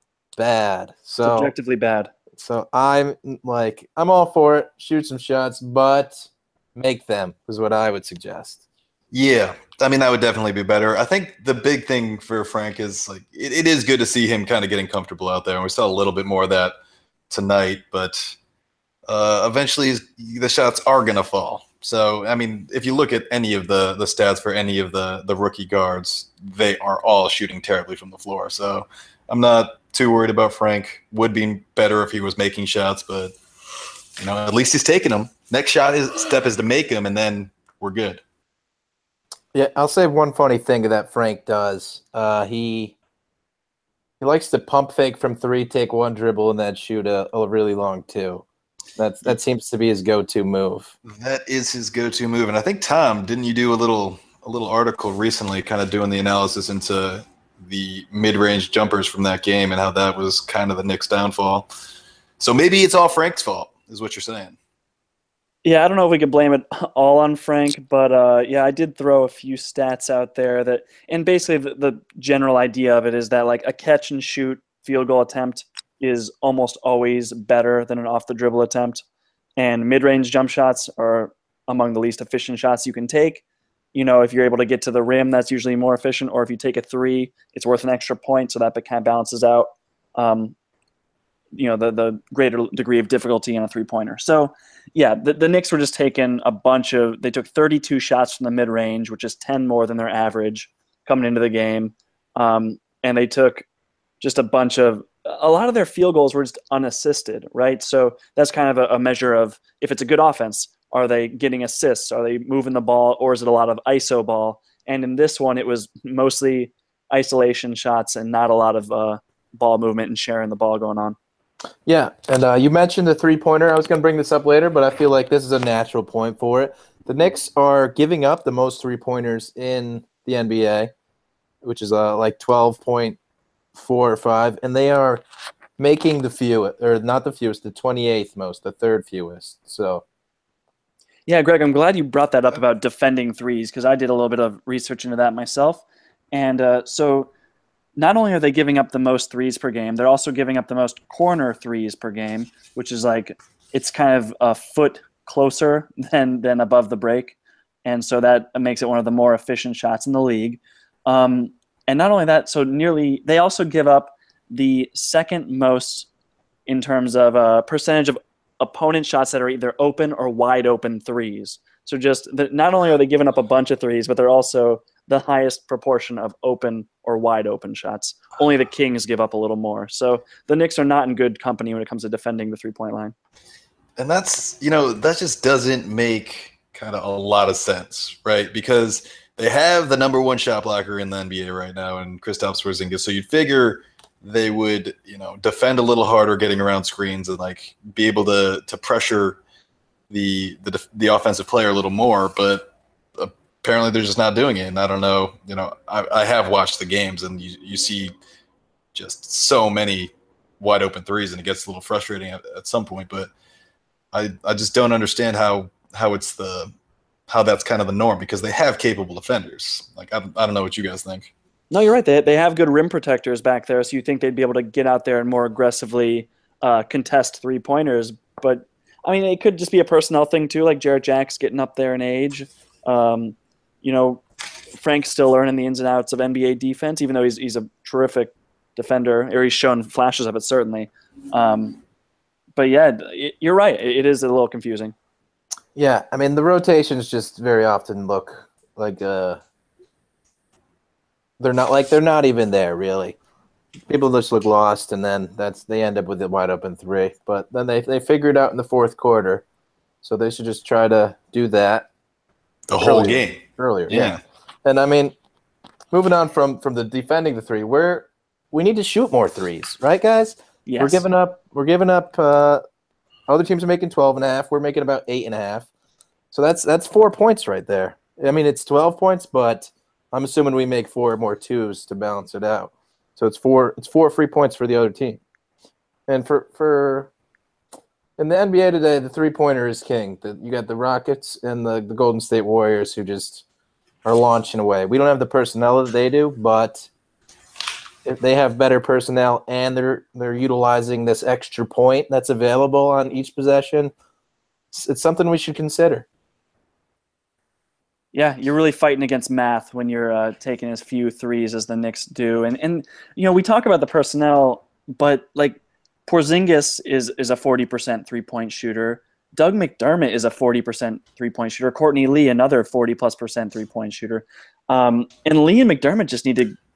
bad. So objectively bad. so I'm like I'm all for it. Shoot some shots, but make them is what I would suggest. Yeah, I mean that would definitely be better. I think the big thing for Frank is like it, it is good to see him kind of getting comfortable out there, and we saw a little bit more of that tonight. But uh, eventually, the shots are gonna fall. So I mean, if you look at any of the the stats for any of the the rookie guards, they are all shooting terribly from the floor. So I'm not too worried about Frank. Would be better if he was making shots, but you know, at least he's taking them. Next shot is step is to make them, and then we're good. Yeah, I'll say one funny thing that Frank does. Uh, he he likes to pump fake from three, take one dribble, and then shoot a, a really long two. That's that seems to be his go-to move. That is his go-to move, and I think Tom, didn't you do a little a little article recently, kind of doing the analysis into the mid-range jumpers from that game and how that was kind of the Knicks' downfall. So maybe it's all Frank's fault, is what you're saying. Yeah, I don't know if we could blame it all on Frank, but uh, yeah, I did throw a few stats out there that, and basically the, the general idea of it is that like a catch and shoot field goal attempt is almost always better than an off the dribble attempt, and mid range jump shots are among the least efficient shots you can take. You know, if you're able to get to the rim, that's usually more efficient, or if you take a three, it's worth an extra point, so that kind of balances out. Um, you know the the greater degree of difficulty on a three pointer. So yeah, the, the Knicks were just taking a bunch of. They took 32 shots from the mid range, which is 10 more than their average coming into the game, um, and they took just a bunch of. A lot of their field goals were just unassisted, right? So that's kind of a, a measure of if it's a good offense, are they getting assists? Are they moving the ball, or is it a lot of ISO ball? And in this one, it was mostly isolation shots and not a lot of uh, ball movement and sharing the ball going on. Yeah, and uh, you mentioned the three pointer. I was going to bring this up later, but I feel like this is a natural point for it. The Knicks are giving up the most three pointers in the NBA, which is uh, like 12.4 or 5, and they are making the fewest, or not the fewest, the 28th most, the third fewest. So. Yeah, Greg, I'm glad you brought that up about defending threes because I did a little bit of research into that myself. And uh, so not only are they giving up the most threes per game, they're also giving up the most corner threes per game, which is like it's kind of a foot closer than than above the break, and so that makes it one of the more efficient shots in the league. Um, and not only that, so nearly they also give up the second most in terms of a uh, percentage of opponent shots that are either open or wide open threes. So just the, not only are they giving up a bunch of threes, but they're also the highest proportion of open or wide open shots. Only the Kings give up a little more. So the Knicks are not in good company when it comes to defending the three point line. And that's, you know, that just doesn't make kind of a lot of sense, right? Because they have the number one shot blocker in the NBA right now and Kristaps Porzingis. So you'd figure they would, you know, defend a little harder getting around screens and like be able to to pressure the the the offensive player a little more, but apparently they're just not doing it. And I don't know, you know, I, I have watched the games and you, you see just so many wide open threes and it gets a little frustrating at, at some point, but I, I just don't understand how, how it's the, how that's kind of the norm because they have capable defenders. Like, I, I don't know what you guys think. No, you're right. They, they have good rim protectors back there. So you think they'd be able to get out there and more aggressively uh, contest three pointers. But I mean, it could just be a personnel thing too, like Jarrett Jack's getting up there in age. Um, you know, Frank's still learning the ins and outs of NBA defense, even though he's he's a terrific defender, or he's shown flashes of it certainly. Um, but yeah, it, you're right. It, it is a little confusing. Yeah, I mean the rotations just very often look like uh, they're not like they're not even there really. People just look lost, and then that's they end up with a wide open three. But then they they figure it out in the fourth quarter, so they should just try to do that the whole earlier, game earlier. Yeah. yeah. and I mean, moving on from from the defending the three, we're we need to shoot more threes, right, guys? Yes. We're giving up. We're giving up. Uh, other teams are making 12 and a half. We're making about eight and a half. So that's that's four points right there. I mean, it's 12 points, but I'm assuming we make four more twos to balance it out. So it's four. It's four free points for the other team. And for for in the NBA today, the three pointer is king. You got the Rockets and the, the Golden State Warriors who just are launching away. We don't have the personnel that they do, but if they have better personnel and they're they're utilizing this extra point that's available on each possession, it's, it's something we should consider. Yeah, you're really fighting against math when you're uh, taking as few threes as the Knicks do, and and you know we talk about the personnel, but like Porzingis is is a 40% three point shooter. Doug McDermott is a 40% three point shooter. Courtney Lee, another 40 plus percent three point shooter. Um, and Lee and McDermott just need to